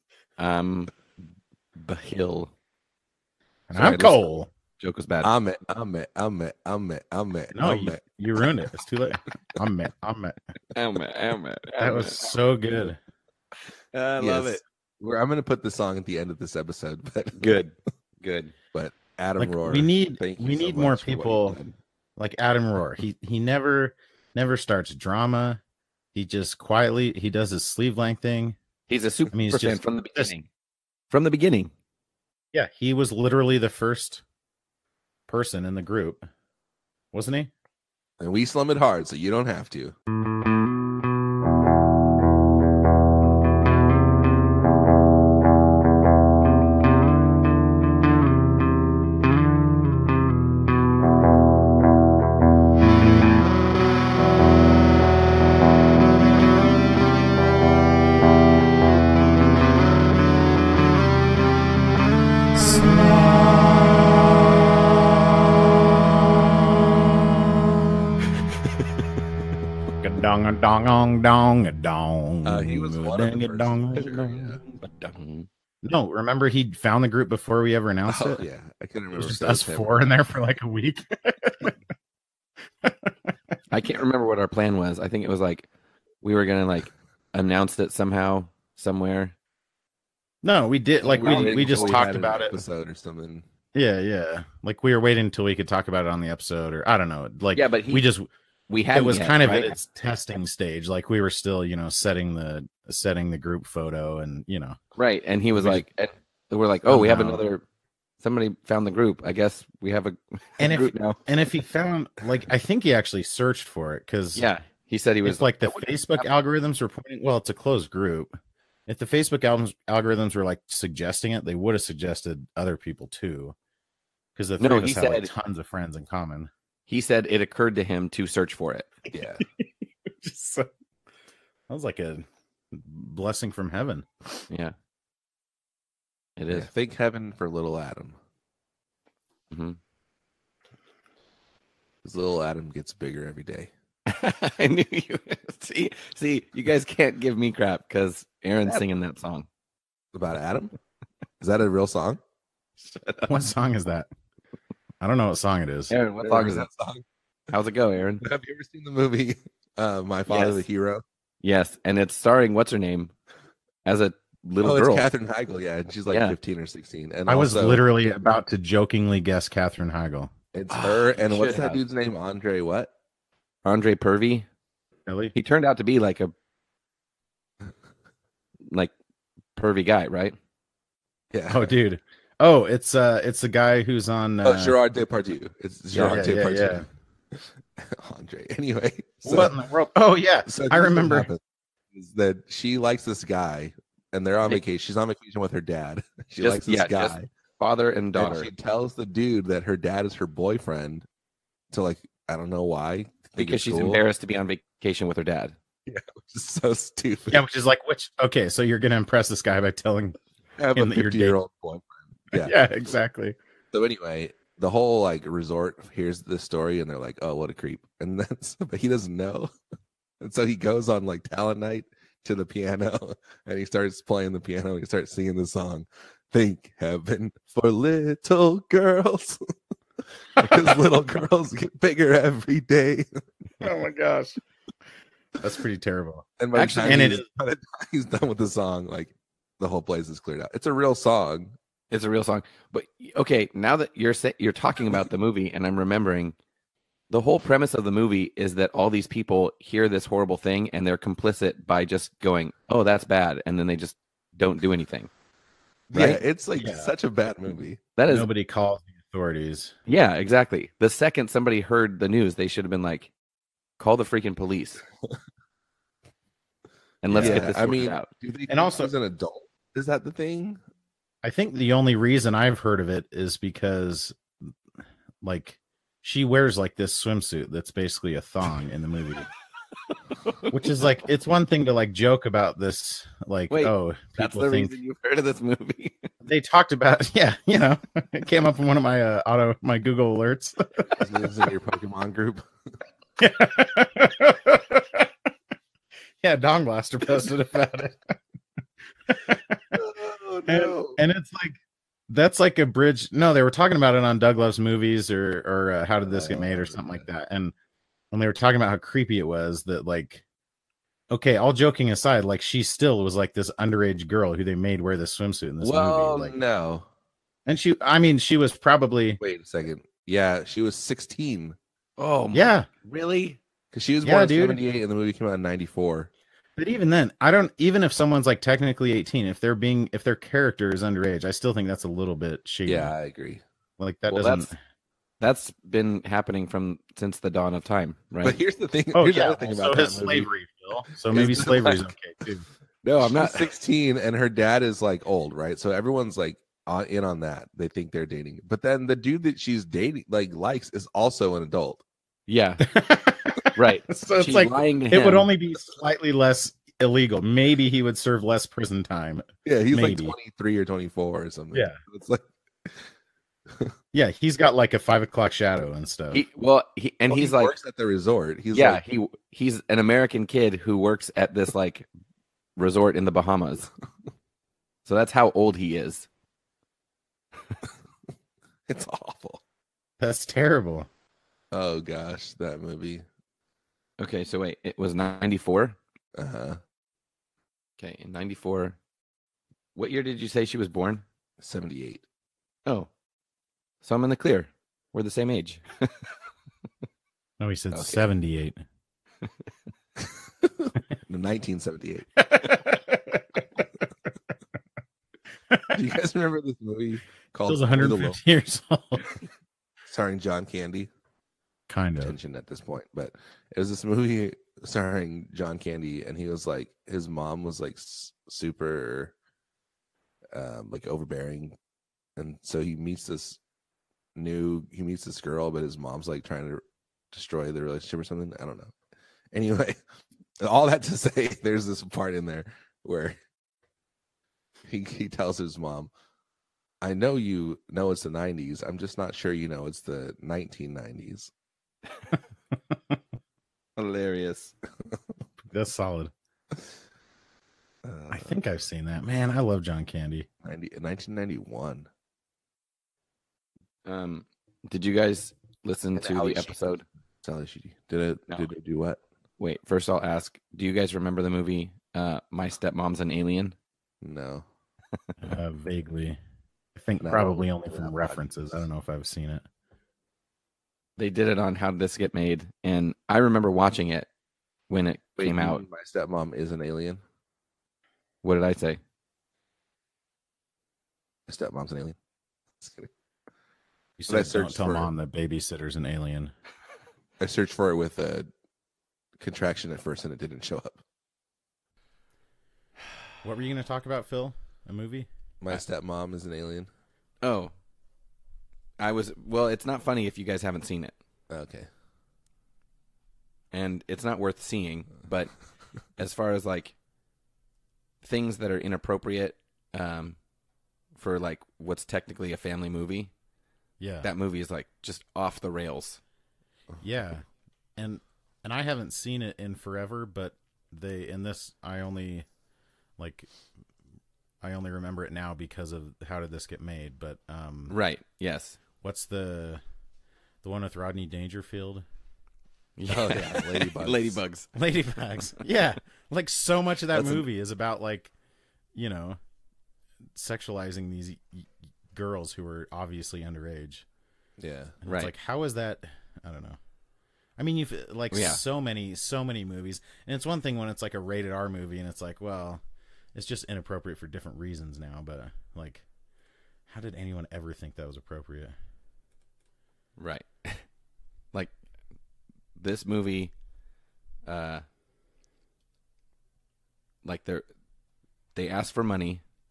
I'm Bahil. And Sorry, I'm Cole. Joke was bad. I'm it. I'm it. I'm it. I'm it. I'm it. No, I'm you, it. you ruined it. It's too late. I'm it. I'm it. I'm it, I'm it, That I'm was it. so good. I love Yes. it. We're, I'm going to put the song at the end of this episode, but Good. Good. But Adam Like Rohr. we need thank you we so need more much for what people like Adam Rohr. He he never never starts drama. He just quietly he does his sleeve length thing. He's a super I mean, he's fan just- from the just- beginning. From the beginning. Yeah, he was literally the first person in the group, wasn't he? And we slum it hard, so you don't have to. Yeah. No, remember he found the group before we ever announced Oh, it. yeah. I couldn't It remember. was just us him. four in there for like a week. I can't remember what our plan was. I think it was like we were gonna like announce it somehow, somewhere. No, we did like we waited we just talked an about it. episode or something. Yeah, yeah. Like we were waiting until we could talk about it on the episode, or I don't know. Like yeah, but he, we just we had it was kind of right? its testing stage. Like we were still, you know, setting the setting the group photo, and you know, right, and he was we like, and we're like, oh, we have another. Somebody found the group. I guess we have a and if group now. and if he found like I think he actually searched for it because Yeah, he said he was like the Facebook algorithms were pointing. Well, it's a closed group. If the Facebook al- algorithms were like suggesting it, they would have suggested other people too. Because the three No, of us he have like tons of friends in common. He said it occurred to him to search for it. Yeah. Just so- that was like a blessing from heaven. Yeah, It is. yeah. Thank heaven for little Adam. Mm-hmm. Because little Adam gets bigger every day. I knew you. See, see, you guys can't give me crap because Aaron's Yeah. singing that song. About Adam? Is that a real song? What song is that? I don't know what song it is. Aaron, what Never song is that? song? How's it go, Aaron? Have you ever seen the movie uh, My Father Yes. the Hero? Yes, and it's starring what's her name as a little oh, girl. it's Katherine Heigl. Yeah, and she's like Yeah. 15 or 16. And I was also, literally about to jokingly guess Katherine Heigl. It's her you and what's should that have. dude's name? Andre what? Andre Purvey. Really? He turned out to be like a like pervy guy, right? Yeah. Oh, dude. Oh, it's uh, it's the guy who's on. Uh, Oh, Gerard Depardieu. It's Yeah, Gerard yeah, yeah, Depardieu. Andre. Anyway, so, what in the world? Oh yeah, so I this is what remember. Is that she likes this guy, and they're on vacation. She's on vacation with her dad. She Just- likes this yeah, guy. Father and and daughter. she tells the dude that her dad is her boyfriend. To like, I don't know why. because she's cool. embarrassed to be on vacation with her dad. Which is so stupid. Yeah, which is like which? Okay, so you're gonna impress this guy by telling. I have a him that you're 50 year old boyfriend. Yeah. Yeah, exactly. So anyway, the whole like resort hears this story and they're like, "Oh, what a creep!" And that's but he doesn't know, and so he goes on like talent night to the piano and he starts playing the piano. and He starts singing the song, "Thank Heaven for Little Girls," because little girls get bigger every day. Oh my gosh, that's pretty terrible. And by the Actually- time and he's- is- by the time he's done with the song, like the whole place is cleared out. It's a real song. It's a real song. But okay, now that you're sa- you're talking about the movie, and I'm remembering, the whole premise of the movie is that all these people hear this horrible thing and they're complicit by just going, "Oh, that's bad," and then they just don't do anything. Yeah, it's like Yeah. such a bad movie. That is, Nobody calls the authorities. yeah, exactly. The second somebody heard the news, they should have been like, "Call the freaking police," and let's yeah, get this I mean, out. do they And also- as an adult. Is that the thing? I think the only reason I've heard of it is because, like, she wears like this swimsuit that's basically a thong in the movie. Which is like it's one thing to like joke about this, like Wait, oh, That's people the think reason you've heard of this movie. they talked about yeah, you know, it came up in one of my uh, auto my Google alerts. Is this in your Pokemon group? Yeah, Dong Blaster posted about it. Oh, and, and it's like that's like a bridge. No, they were talking about it on Doug Loves Movies or or uh, How Did This Get Made or something like that. And when they were talking about how creepy it was, that like, okay, all joking aside, like she still was like this underage girl who they made wear this swimsuit in this well, movie. Like, no. and she, I mean, she was probably Wait a second. Yeah, she was 16 Oh, my- yeah. really? because she was Yeah, born in dude. 78 and the movie came out in 94. But even then, I don't. Even if someone's like technically eighteen, if they're being if their character is underage, I still think that's a little bit shady. Yeah, I agree. like that Well, doesn't. that's that's been happening from since the dawn of time, right? But here's the thing. Oh here's the yeah, other thing so about that is slavery, Phil. So maybe slavery's like- okay too. no, I'm not. 16 and her dad is like old, right? So everyone's like on, in on that. They think they're dating. But then the dude that she's dating like likes is also an adult. Yeah, right. so it's She's like lying to it would only be slightly less illegal. Maybe he would serve less prison time. Yeah, he's Maybe. like 23 or 24 or something. Yeah. It's like Yeah, he's got like a five o'clock shadow and stuff. He, well, he, and well, he's he like, works at the resort. He's yeah, like, he he's an American kid who works at this like resort in the Bahamas. So that's how old he is. it's awful. That's terrible. Oh gosh, that movie. Okay, so wait, it was 94. Uh-huh. Okay, in 94. What year did you say she was born? 78. Oh. So I'm in the clear. We're the same age. No, he said Okay. 78. 1978. Do you guys remember this movie He called was Only the 150 years old. Starring John Candy? Kind of. Attention at this point, but it was this movie starring John Candy, and he was like his mom was like super, um, like overbearing, and so he meets this new he meets this girl, but his mom's like trying to destroy the relationship or something. I don't know. Anyway, all that to say, there's this part in there where he he tells his mom, "I know you know it's the '90s. I'm just not sure you know it's the 1990s." Hilarious. That's solid. Uh, I think I've seen that. Man, I love John Candy. 90, 1991. Um, did you guys listen And to Ali the Sheedy. episode? Sally Sheedy. Did it? No. Did it do what? Wait, first I'll ask, do you guys remember the movie uh My Stepmom's an Alien? No. Uh, vaguely. I think No, probably only from podcast. references. I don't know if I've seen it. They did it on How Did This Get Made? And I remember watching it when it Wait, came out. My stepmom is an alien. What did I say? My stepmom's an alien. Just kidding. You said don't tell for- mom that babysitter's an alien. I searched for it with a contraction at first, and it didn't show up. What were you going to talk about, Phil? A movie? My stepmom is an alien. Oh. I was well, it's not funny if you guys haven't seen it. Okay. and it's not worth seeing. But as far as like things that are inappropriate um, for like what's technically a family movie, Yeah. that movie is like just off the rails. Yeah, and and I haven't seen it in forever, but they in this I only like I only remember it now because of how did this get made. But um, Right? Yes. What's the the one with Rodney Dangerfield? Oh, yeah, Ladybugs. Ladybugs. Ladybugs. yeah, like so much of that That's a- movie is about like you know sexualizing these y- y- girls who are obviously underage. Yeah. And Right. It's like, how is that? I don't know. I mean, you've like Yeah. so many, so many movies, and it's one thing when it's like a rated R movie, and it's like, well, it's just inappropriate for different reasons now. But uh, like, how did anyone ever think that was appropriate? Right. like this movie uh like they're they asked for money